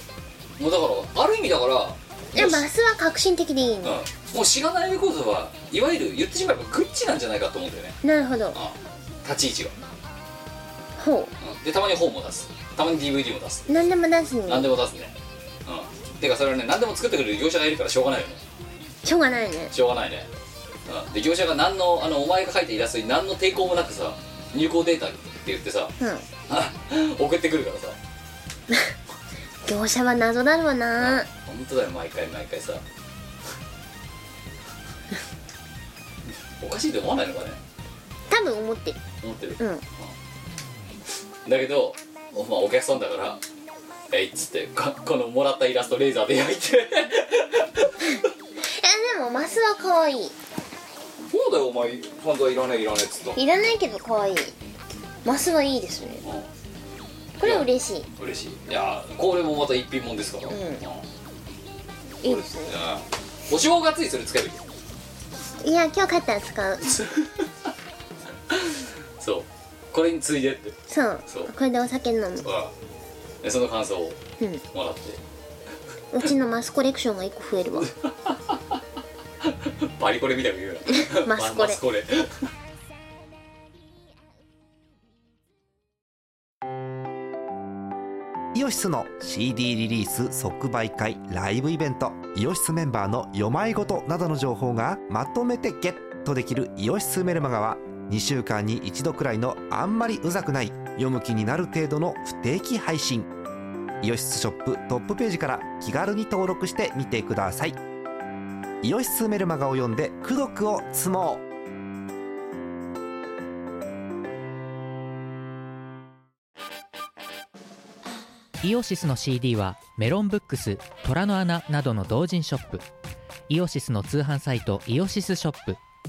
うだからある意味だからもうでもマスは革新的でいいねうん、もうしがないレコードはいわゆる言ってしまえばグッチなんじゃないかと思うんだよね、なるほどうん、立ち位置が、ほうん、でたまに本も出すたまに DVD も出すう何でも出す何でねも出すねうんてかそれはね何でも作ってくれる業者がいるからしょうがないよねしょうがないねしょうがないね、うん、で業者が何のあのお前が描いたイラストに何の抵抗もなくさ入稿データって言ってさ うん送ってくるからさ業者は謎だろうな本当だよ毎回毎回さ おかしいと思わないのかね多分思ってる思ってるうんだけどお,、まあ、お客さんだから「えい」っつってかこのもらったイラストレーザーで焼いてえでもマスは可愛いそうだよお前本当はいらねえいらねえっつったいらないけど可愛いマスはいいですねこれは嬉し嬉しいいやーこれもまた一品もんですから、うんうんいいいですねお正月にそれつけるよいや今日帰ったら使うそうこれについでってそうそうこれでお酒飲むうんでその感想をうんもらってうちのマスコレクションが一個増 えるわバリコレみたいに言うなマスコレマスコレイオシスの CD リリース即売会ライブイベントイオシスメンバーの読まいごとなどの情報がまとめてゲットできる「イオシスメルマガ」は2週間に1度くらいのあんまりうざくない読む気になる程度の不定期配信イオシスショップトップページから気軽に登録してみてくださいイオシスメルマガを読んで「功徳を積もう」イオシスの CD はメロンブックス虎の穴などの同人ショップイオシスの通販サイトイオシスショップ